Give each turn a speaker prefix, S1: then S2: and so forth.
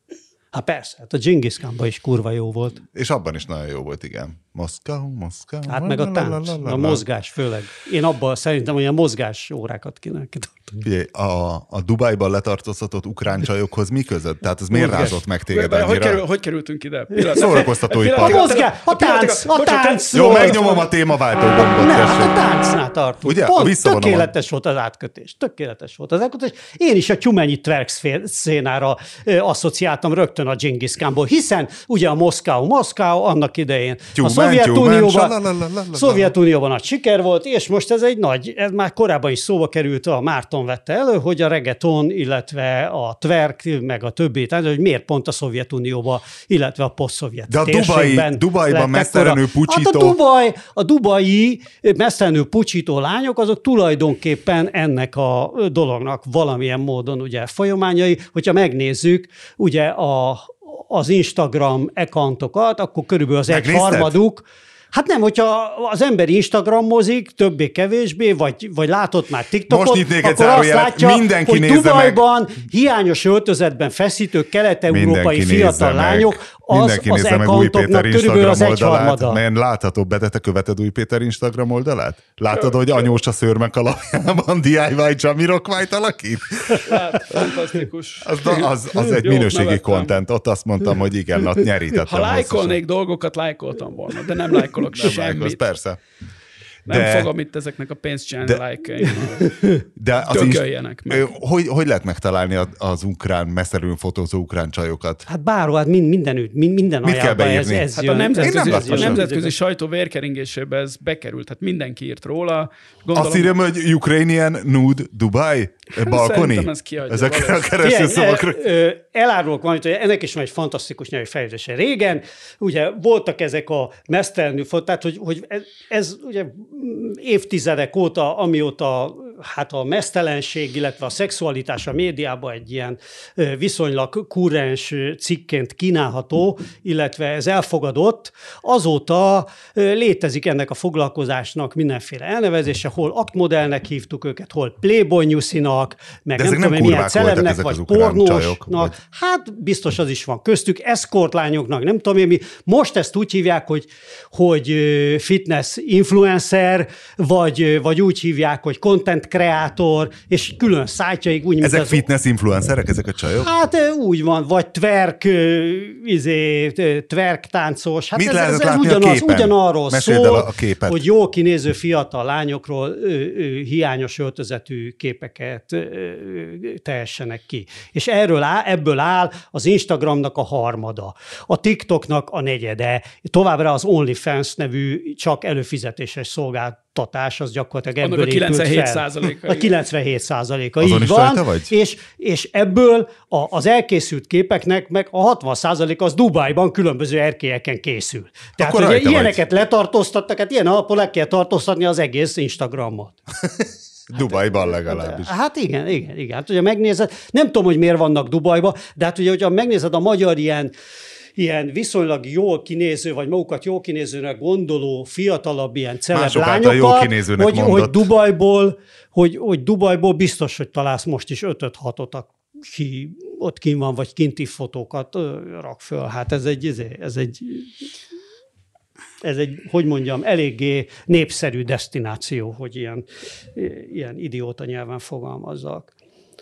S1: Hát persze, hát a Genghis Khanban is kurva jó volt.
S2: És abban is nagyon jó volt, igen. Moszkva, Moszkva.
S1: Hát meg a tánc, a mozgás főleg. Én abban szerintem olyan mozgás órákat kéne
S2: Figyelj, a, a Dubájban letartóztatott ukrán csajokhoz mi között? Tehát ez miért rázott meg téged annyira?
S3: Hogy, kerül, hogy kerültünk ide?
S2: Szórakoztatói
S1: A mozgás, a tánc, a tánc.
S2: Jó, megnyomom a témaváltó gombot.
S1: Ne, hát a táncnál tartunk. Ugye? Pont tökéletes volt az átkötés. Tökéletes volt az átkötés. Én is a Tyumenyi Twerk szénára asszociáltam rögtön rögtön a Genghis Khanból, hiszen ugye a Moszkau, Moszkau annak idején
S2: tyúmen,
S1: a Szovjetunióban, Szovjetunióban nagy siker volt, és most ez egy nagy, ez már korábban is szóba került, a Márton vette elő, hogy a reggaeton, illetve a twerk, meg a többi, tehát hogy miért pont a Szovjetunióba, illetve a poszt-szovjet
S2: De a Dubai, Dubaiban mesztelenül pucsító...
S1: Hát a, Dubai, a dubai mesztelenül pucsító lányok, azok tulajdonképpen ennek a dolognak valamilyen módon ugye folyamányai, hogyha megnézzük, ugye a, az Instagram accountokat, akkor körülbelül az egy harmaduk, Hát nem, hogyha az ember Instagramozik, többé-kevésbé, vagy, vagy látott már TikTokot, Most nyitnék akkor azt látja, mindenki hogy Dubajban meg. hiányos öltözetben feszítő kelet-európai fiatal meg. lányok az Mindenki az nézze meg Új Péter Instagram az oldalát,
S2: melyen látható be, te követed Új Péter Instagram oldalát? Látod, hogy anyós a szőrmek alapjában DIY Jamiroquai-t alakít?
S3: Hát, fantasztikus.
S2: Az, az, az egy Jó, minőségi content, ott azt mondtam, hogy igen, ott nyerítettem.
S3: Ha lájkolnék dolgokat, lájkoltam volna, de nem lájkolok nem semmit.
S2: Persze.
S3: Nem de... fogom itt ezeknek a pénzt csinálni de... like
S2: De az is, meg. Hogy, hogy lehet megtalálni az ukrán, messzelőn fotózó ukrán csajokat?
S1: Hát bárhol, hát mindenütt, minden
S2: Mit kell beírni?
S3: Ez, ez hát a nemzetközi, a nemzetközi sajtó vérkeringésébe ez bekerült, hát mindenki írt róla.
S2: Gondolom, Azt írjam, hogy Ukrainian nude Dubai? Balkoni? ez Ezek a kereső szavakra.
S1: Elárulok valamit, hogy ennek is van egy fantasztikus nyelvi fejlődése. Régen ugye voltak ezek a mesztelenül, tehát hogy, hogy ez, ez ugye évtizedek óta, amióta hát a mesztelenség, illetve a szexualitás a médiában egy ilyen viszonylag kurrens cikként kínálható, illetve ez elfogadott, azóta létezik ennek a foglalkozásnak mindenféle elnevezése, hol aktmodellnek hívtuk őket, hol playboy nyuszinak, meg nem, nem tudom, milyen celebnek, vagy pornósnak. Hát biztos az is van köztük, eszkortlányoknak, nem tudom én mi. Most ezt úgy hívják, hogy, hogy fitness influencer, vagy, vagy úgy hívják, hogy content kreátor, és külön szájtjaik úgy,
S2: Ezek az... fitness influencerek, ezek a csajok?
S1: Hát úgy van, vagy twerk, izé, twerk táncos. Hát
S2: Mit
S1: ez, ez,
S2: ez
S1: ugyanaz,
S2: a
S1: ugyanarról Meséld szól, a képet. hogy jó kinéző fiatal lányokról ő, ő, hiányos öltözetű képeket tehessenek ki. És erről áll, ebből áll az Instagramnak a harmada, a TikToknak a negyede, továbbra az OnlyFans nevű csak előfizetéses szolgált tatás, az gyakorlatilag ebből
S3: a 97 százaléka.
S1: A 97 százaléka, így van. Vagy? És, és ebből a, az elkészült képeknek meg a 60 százalék az Dubájban különböző erkélyeken készül. Tehát, Akkor hogy ilyeneket vagy. letartóztattak, hát ilyen alapon le kell tartóztatni az egész Instagramot.
S2: Dubajban legalábbis.
S1: Hát igen, igen, igen. Hát ugye megnézed, nem tudom, hogy miért vannak Dubajban, de hát ugye, hogyha megnézed a magyar ilyen ilyen viszonylag jól kinéző, vagy magukat jól kinézőnek gondoló, fiatalabb ilyen celeb lányokat, jól kinézőnek hogy, hogy Dubajból, hogy, hogy Dubajból biztos, hogy találsz most is 5-6-ot, ki ott kint van, vagy kinti fotókat rak föl. Hát ez egy, ez egy ez egy, hogy mondjam, eléggé népszerű destináció, hogy ilyen, ilyen idióta nyelven fogalmazzak.